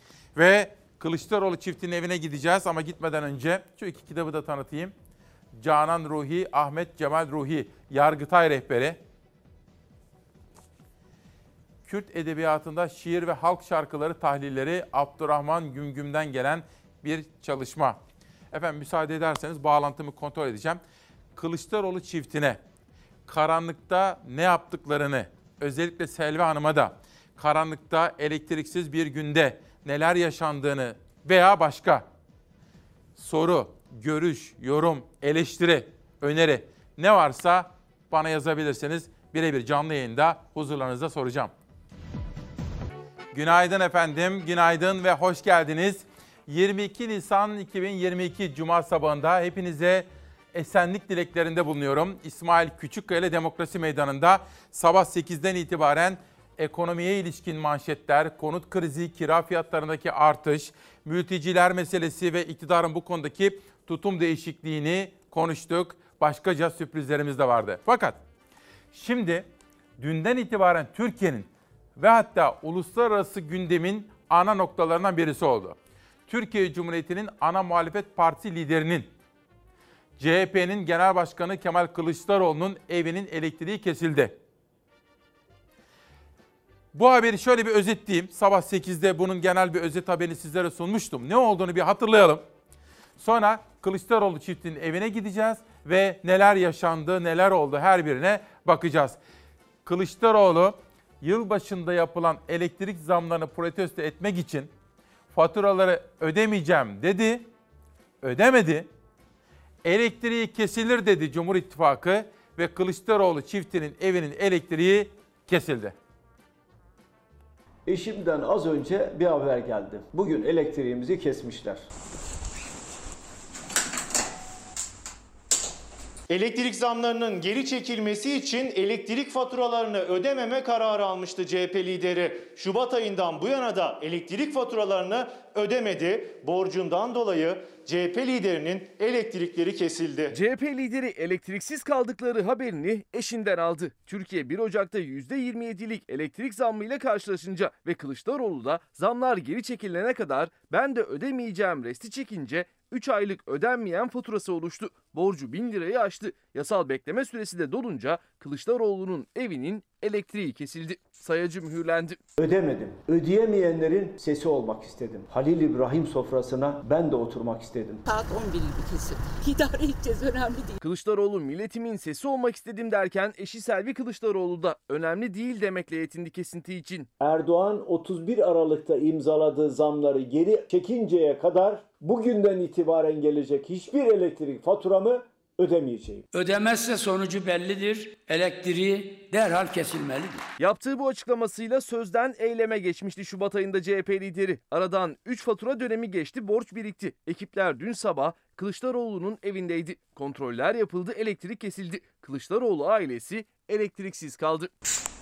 Ve Kılıçdaroğlu çiftinin evine gideceğiz ama gitmeden önce şu iki kitabı da tanıtayım. Canan Ruhi, Ahmet Cemal Ruhi, Yargıtay rehberi. Kürt edebiyatında şiir ve halk şarkıları tahlilleri Abdurrahman Gümgüm'den gelen bir çalışma. Efendim müsaade ederseniz bağlantımı kontrol edeceğim. Kılıçdaroğlu çiftine karanlıkta ne yaptıklarını, özellikle Selvi Hanım'a da karanlıkta elektriksiz bir günde neler yaşandığını veya başka soru, görüş, yorum, eleştiri, öneri ne varsa bana yazabilirsiniz. Birebir canlı yayında huzurlarınızda soracağım. Günaydın efendim, günaydın ve hoş geldiniz. 22 Nisan 2022 Cuma sabahında hepinize esenlik dileklerinde bulunuyorum. İsmail Küçükkaya Demokrasi Meydanı'nda sabah 8'den itibaren ekonomiye ilişkin manşetler, konut krizi, kira fiyatlarındaki artış, mülteciler meselesi ve iktidarın bu konudaki tutum değişikliğini konuştuk. Başkaca sürprizlerimiz de vardı. Fakat şimdi dünden itibaren Türkiye'nin ve hatta uluslararası gündemin ana noktalarından birisi oldu. Türkiye Cumhuriyeti'nin ana muhalefet partisi liderinin CHP'nin Genel Başkanı Kemal Kılıçdaroğlu'nun evinin elektriği kesildi. Bu haberi şöyle bir özetleyeyim. Sabah 8'de bunun genel bir özet haberini sizlere sunmuştum. Ne olduğunu bir hatırlayalım. Sonra Kılıçdaroğlu çiftinin evine gideceğiz ve neler yaşandı, neler oldu her birine bakacağız. Kılıçdaroğlu yılbaşında yapılan elektrik zamlarını protesto etmek için faturaları ödemeyeceğim dedi. Ödemedi. Elektriği kesilir dedi Cumhur İttifakı ve Kılıçdaroğlu çiftinin evinin elektriği kesildi. Eşimden az önce bir haber geldi. Bugün elektriğimizi kesmişler. Elektrik zamlarının geri çekilmesi için elektrik faturalarını ödememe kararı almıştı CHP lideri. Şubat ayından bu yana da elektrik faturalarını ödemedi. Borcundan dolayı CHP liderinin elektrikleri kesildi. CHP lideri elektriksiz kaldıkları haberini eşinden aldı. Türkiye 1 Ocak'ta %27'lik elektrik zammıyla karşılaşınca ve Kılıçdaroğlu da zamlar geri çekilene kadar ben de ödemeyeceğim resti çekince 3 aylık ödenmeyen faturası oluştu. Borcu 1000 lirayı aştı. Yasal bekleme süresi de dolunca Kılıçdaroğlu'nun evinin elektriği kesildi. Sayacı mühürlendi. Ödemedim. Ödeyemeyenlerin sesi olmak istedim. Halil İbrahim sofrasına ben de oturmak istedim. Saat 11 gibi kesildi. İdare edeceğiz önemli değil. Kılıçdaroğlu milletimin sesi olmak istedim derken eşi Selvi Kılıçdaroğlu da önemli değil demekle yetindi kesinti için. Erdoğan 31 Aralık'ta imzaladığı zamları geri çekinceye kadar bugünden itibaren gelecek hiçbir elektrik faturamı ödemeyeceğim. Ödemezse sonucu bellidir. Elektriği derhal kesilmelidir. Yaptığı bu açıklamasıyla sözden eyleme geçmişti Şubat ayında CHP lideri. Aradan 3 fatura dönemi geçti, borç birikti. Ekipler dün sabah Kılıçdaroğlu'nun evindeydi. Kontroller yapıldı, elektrik kesildi. Kılıçdaroğlu ailesi elektriksiz kaldı.